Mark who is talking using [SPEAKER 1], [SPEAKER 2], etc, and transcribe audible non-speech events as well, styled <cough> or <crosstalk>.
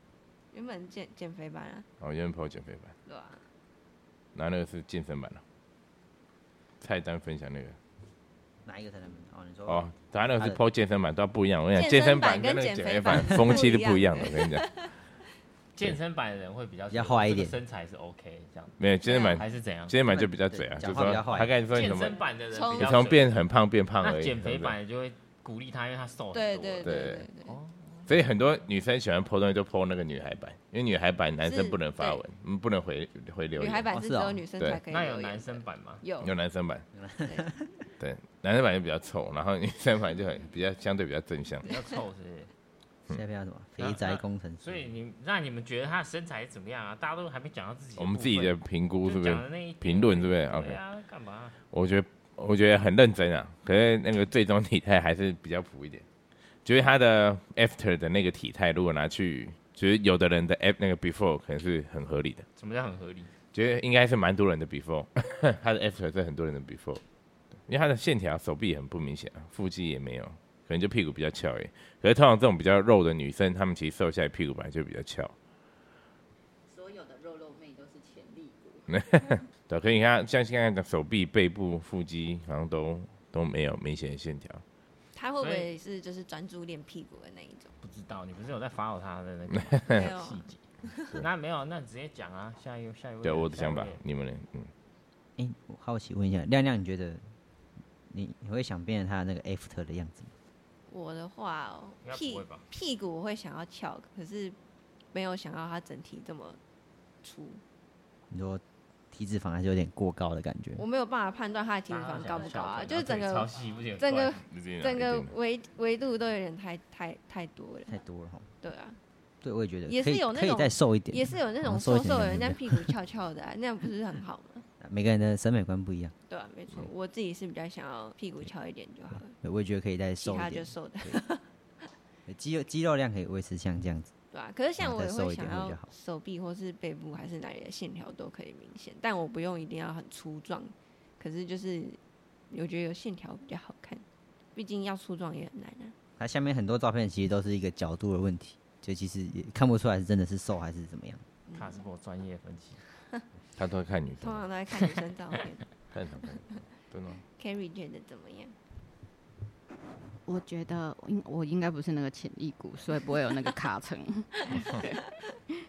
[SPEAKER 1] 原本减减肥版啊，
[SPEAKER 2] 哦，原本 PO 减肥版，
[SPEAKER 1] 对吧、啊？
[SPEAKER 2] 然后那个是健身版了。菜单分享那个
[SPEAKER 3] 哪一个才能？哦，你说
[SPEAKER 2] 哦，他那个是
[SPEAKER 3] 他的
[SPEAKER 2] PO 健身版，都不一样。我跟你讲，
[SPEAKER 1] 健
[SPEAKER 2] 健
[SPEAKER 1] 身
[SPEAKER 2] 身
[SPEAKER 1] 版
[SPEAKER 2] 版跟那个
[SPEAKER 1] 跟减
[SPEAKER 2] 减
[SPEAKER 1] 肥
[SPEAKER 2] 肥
[SPEAKER 1] 版
[SPEAKER 2] 版风气是
[SPEAKER 1] 不
[SPEAKER 2] 不
[SPEAKER 1] 一
[SPEAKER 2] 一样的。我跟你讲，
[SPEAKER 4] 健身版的人会比较
[SPEAKER 3] 比较
[SPEAKER 4] 说
[SPEAKER 3] 坏一
[SPEAKER 4] 这个
[SPEAKER 3] 点
[SPEAKER 4] 身材是 OK 这样，
[SPEAKER 2] 没有健身版，
[SPEAKER 4] 还是怎样？
[SPEAKER 2] 健身版就比较嘴啊，
[SPEAKER 3] 对
[SPEAKER 2] 就
[SPEAKER 3] 讲话
[SPEAKER 2] 说
[SPEAKER 3] 比较
[SPEAKER 2] 他
[SPEAKER 3] 坏
[SPEAKER 2] 刚才说你
[SPEAKER 4] 健
[SPEAKER 2] 什么，
[SPEAKER 4] 身版的人
[SPEAKER 1] 从
[SPEAKER 4] 比
[SPEAKER 2] 你
[SPEAKER 4] 较
[SPEAKER 2] 从
[SPEAKER 4] 水
[SPEAKER 2] 变很胖变胖而
[SPEAKER 4] 那
[SPEAKER 2] 已。
[SPEAKER 4] 减
[SPEAKER 2] 对
[SPEAKER 4] 肥
[SPEAKER 2] 不对
[SPEAKER 4] 版的就会鼓励他，因为他瘦很
[SPEAKER 1] 对
[SPEAKER 4] 多
[SPEAKER 1] 对
[SPEAKER 4] 了
[SPEAKER 1] 对对对。
[SPEAKER 4] 哦，
[SPEAKER 2] 所以很多女生喜欢 PO 东西就 PO 那个女孩版，因为女孩版男生
[SPEAKER 1] 是
[SPEAKER 2] 不能发
[SPEAKER 1] 对
[SPEAKER 2] 文，嗯，不能回回留
[SPEAKER 1] 女孩
[SPEAKER 2] 言。
[SPEAKER 1] 版
[SPEAKER 3] 哦是
[SPEAKER 1] 是只有
[SPEAKER 3] 哦
[SPEAKER 1] 女生
[SPEAKER 2] 对
[SPEAKER 1] 才可以
[SPEAKER 4] 那
[SPEAKER 1] 留言
[SPEAKER 4] 有男
[SPEAKER 1] 的
[SPEAKER 4] 生版吗？
[SPEAKER 1] 有
[SPEAKER 2] 有男生版，
[SPEAKER 1] <laughs> 对
[SPEAKER 2] 对，男生版就比较臭，然后女生版就很比较相对比较正向。
[SPEAKER 4] 比较臭是
[SPEAKER 2] <laughs>
[SPEAKER 4] 不是？
[SPEAKER 2] 嗯
[SPEAKER 3] 现在叫什么？肥宅工程师。
[SPEAKER 1] 啊
[SPEAKER 4] 所以你那你们觉得他的身材怎么样啊？大家都还没讲到自己部分，
[SPEAKER 2] 我们自己的评估
[SPEAKER 4] 就是
[SPEAKER 2] 不是
[SPEAKER 4] 讲？的那一
[SPEAKER 2] 评论是不是
[SPEAKER 4] 对
[SPEAKER 2] ？OK，
[SPEAKER 4] 啊，干嘛？
[SPEAKER 2] 我觉得我觉得很认真啊，可是那个最终体态还是比较普一点。觉得他的 after 的那个体态，如果拿去，觉得有的人的 a 那个 before 可能是很合理的，
[SPEAKER 4] 什么叫很合理？
[SPEAKER 2] 觉得应该是蛮多人的 before，他 <laughs> 的 after 是很多人的 before，对因为他的线条手臂很不明显啊，腹肌也没有，可能就屁股比较翘而已。可是通常这种比较肉的女生，她们其实瘦下来屁股本来就比较翘，
[SPEAKER 5] 所有的肉肉妹都是潜力股。
[SPEAKER 2] <laughs> 对，可以看她像现在的手臂、背部、腹肌好像都都没有明显的线条。
[SPEAKER 1] 他会不
[SPEAKER 4] 所以
[SPEAKER 1] 会是就是专注练屁股的那一种？
[SPEAKER 4] 不知道，你不是有在 follow 他的那个
[SPEAKER 2] <laughs>
[SPEAKER 1] 没有啊
[SPEAKER 4] 细节？那没有，那直接讲啊，下一位，下一位，
[SPEAKER 2] 对我的
[SPEAKER 4] 下一
[SPEAKER 2] 想
[SPEAKER 4] 位
[SPEAKER 2] 法，你们呢？嗯，
[SPEAKER 3] 哎、我好奇问一下，亮亮，你觉得你你会想变成他那个 after 的样子吗？
[SPEAKER 1] 我的话、哦
[SPEAKER 4] 应该，不
[SPEAKER 1] 屁
[SPEAKER 4] 会吧？
[SPEAKER 1] 屁股我会想要翘，可是没有想到它整体这么粗，
[SPEAKER 3] 你说体脂肪还是有点过高的感觉。
[SPEAKER 1] 我没有办法判断它的体脂肪高不高啊，就是整
[SPEAKER 4] 超
[SPEAKER 1] 个
[SPEAKER 4] 细，不是有
[SPEAKER 1] 整个
[SPEAKER 4] 怪
[SPEAKER 1] 整个维维度都有点太太太多了，
[SPEAKER 3] 太多了哈，
[SPEAKER 1] 对啊，
[SPEAKER 3] 对，我也觉得
[SPEAKER 1] 也是
[SPEAKER 3] 可以
[SPEAKER 1] 有那
[SPEAKER 3] 可以
[SPEAKER 1] 种
[SPEAKER 3] 再瘦一点，
[SPEAKER 1] 也是有那种
[SPEAKER 3] 好像瘦
[SPEAKER 1] 瘦
[SPEAKER 3] 一
[SPEAKER 1] 瘦的
[SPEAKER 3] 点
[SPEAKER 1] 人，
[SPEAKER 3] 点
[SPEAKER 1] 但屁股翘翘
[SPEAKER 3] <laughs>
[SPEAKER 1] 的、啊，那样不是很好吗？
[SPEAKER 3] 每个人的审美观不一样，
[SPEAKER 1] 对啊，没错，
[SPEAKER 3] 嗯
[SPEAKER 1] 我自己是比较想要屁股翘一点就好了，
[SPEAKER 3] 对我也觉得可以再
[SPEAKER 1] 其
[SPEAKER 3] 瘦
[SPEAKER 1] 他
[SPEAKER 3] 一
[SPEAKER 1] 就
[SPEAKER 3] 点，
[SPEAKER 1] 瘦的。
[SPEAKER 3] 对肌肉肌肉量可以维持像这样子，
[SPEAKER 1] 对啊，可是像
[SPEAKER 3] 嗯
[SPEAKER 1] 我也
[SPEAKER 3] 再瘦
[SPEAKER 1] 会
[SPEAKER 3] 一点
[SPEAKER 1] 想
[SPEAKER 3] 会比
[SPEAKER 1] 要
[SPEAKER 3] 较好
[SPEAKER 1] 手臂或是背部还是哪里的线条都可以明显，但我不用一定要很粗壮，可是就是我觉得有线条比较好看，毕竟要粗壮也很难啊。
[SPEAKER 3] 它下面很多照片其实都是一个角度的问题，就其实也看不出来是真的是瘦还是怎么样。
[SPEAKER 4] 卡斯伯专业分析，
[SPEAKER 2] 他都会看女
[SPEAKER 1] 通
[SPEAKER 4] <laughs>
[SPEAKER 2] 生，
[SPEAKER 1] 常都在看女生照片
[SPEAKER 2] 看什么？真的吗？
[SPEAKER 1] ，Carrie 觉得怎么样？
[SPEAKER 5] 我觉得应我应该不是那个潜力股，所以不会有那个卡层。对